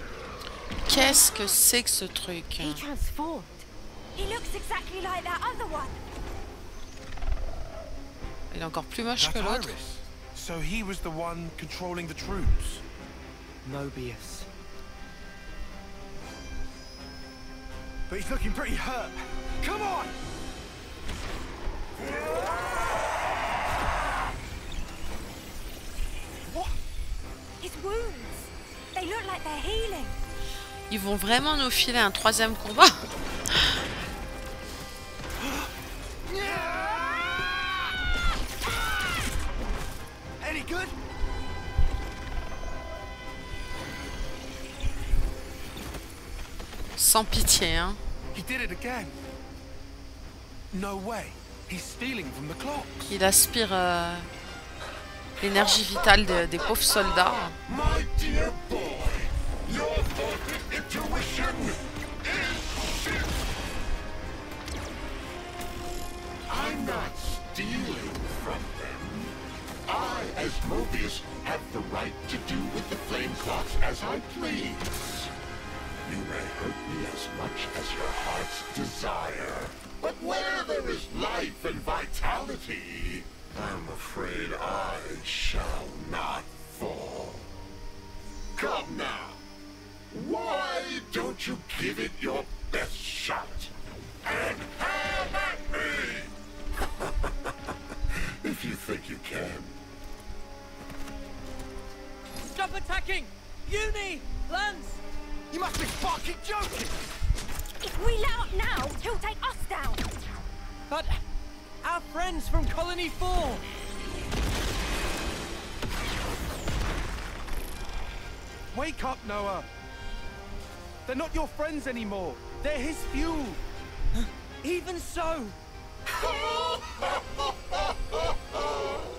Qu'est-ce que c'est que ce truc He transformed. He looks exactly like that other one. Il est encore plus moche That que l'autre. Iris. So he was the one controlling the troops. Mobius. But he's looking pretty hurt. Come on! What? His wounds. They look like they're healing. Ils vont vraiment nous filer un troisième combat. Sans pitié, hein. He did it again. No way. He's stealing from the clocks. Il aspire euh, l'énergie vitale de- des pauvres soldats. My dear boy, your faulty intuition is shit. I'm not stealing from them. I, as Mobius, have the right to do with the flame clocks as I please. You may hurt me as much as your heart's desire, but where there is life and vitality, I'm afraid I shall not fall. Come now. Why don't you give it your best shot? And have at me! if you think you can. Stop attacking! Uni! Lance! You must be fucking joking! If we let up now, he'll take us down. But our friends from Colony 4! Wake up, Noah! They're not your friends anymore. They're his fuel. Even so!